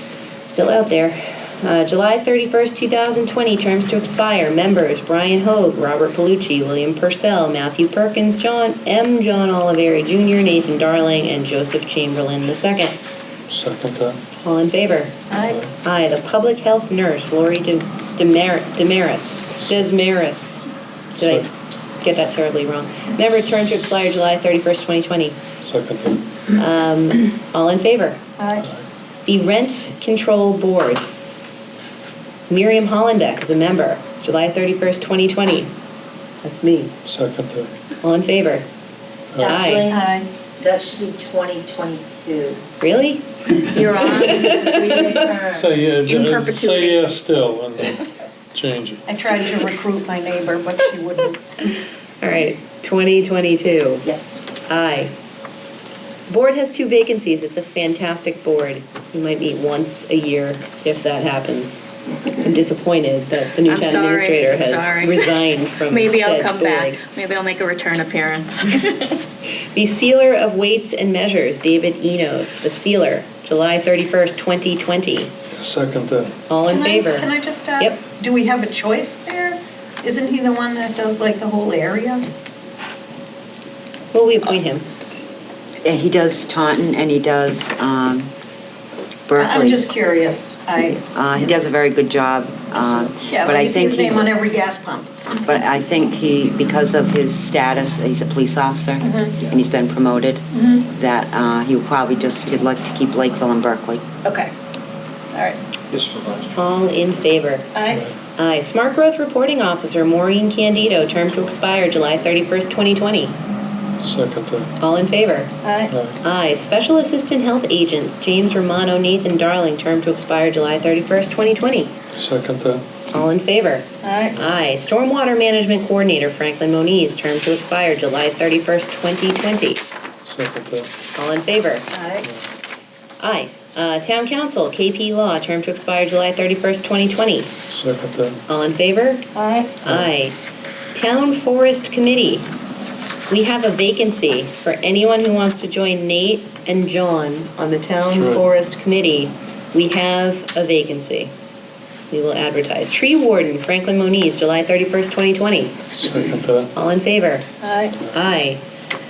Still out there. Uh, July 31st, 2020, terms to expire. Members, Brian Hoag, Robert Palucci, William Purcell, Matthew Perkins, John, M. John Oliveri Jr., Nathan Darling, and Joseph Chamberlain II. Second that. All in favor? Aye. Aye, the Public Health Nurse, Lori Des- Demer- Demaris, Desmaris. Did I get that terribly wrong? Member, term to expire July 31st, 2020. Second that. All in favor? Aye. The Rent Control Board. Miriam Hollenbeck is a member, July 31st, 2020. That's me. Second that. All in favor? Aye. Actually, Aye. that should be twenty twenty-two. Really? You're on, three-year term. Say, In yeah, perpetuity. say yes still and change it. I tried to recruit my neighbor, but she wouldn't. All right, 2022. Yeah. Aye. Board has two vacancies. It's a fantastic board. You might meet once a year if that happens. I'm disappointed that the new I'm town sorry, administrator I'm has sorry. resigned from Maybe I'll said come board. back. Maybe I'll make a return appearance. The Sealer of Weights and Measures, David Enos, the Sealer, July 31st, 2020. Second that. All in Can I- favor? Can I just ask, do we have a choice there? Isn't he the one that does like the whole area? Well, we appoint him. And he does Taunton and he does um, Berkeley. I'm just curious. I, Uh, He does a very good job. uh, yeah, but I we see think his name he's- on every gas pump. But I think he, because of his status, he's a police officer Mm-hmm. and he's been promoted, that uh, he probably just, he'd like to keep Lakeville and Berkeley. Okay. All right. All in favor? Aye. Aye. Smart Growth Reporting Officer Maureen Candido, term to expire July 31st, 2020. Second that. All in favor? Aye. Aye. Aye. Special Assistant Health Agents James Romano, Nathan Darling, term to expire July 31st, 2020. Second that. All in favor? Aye. Aye. Stormwater Management Coordinator Franklin Moniz, term to expire July 31st, 2020. Second that. All in favor? Aye. Aye. Uh, Town Council KP Law, term to expire July 31st, 2020. Second that. All in favor? Aye. Aye. Town Forest Committee, we have a vacancy for anyone who wants to join Nate and John on the Town That's right. Forest Committee. We have a vacancy. We will advertise. Tree Warden, Franklin Moniz, July 31st, 2020. Second that. All in favor? Aye. Aye.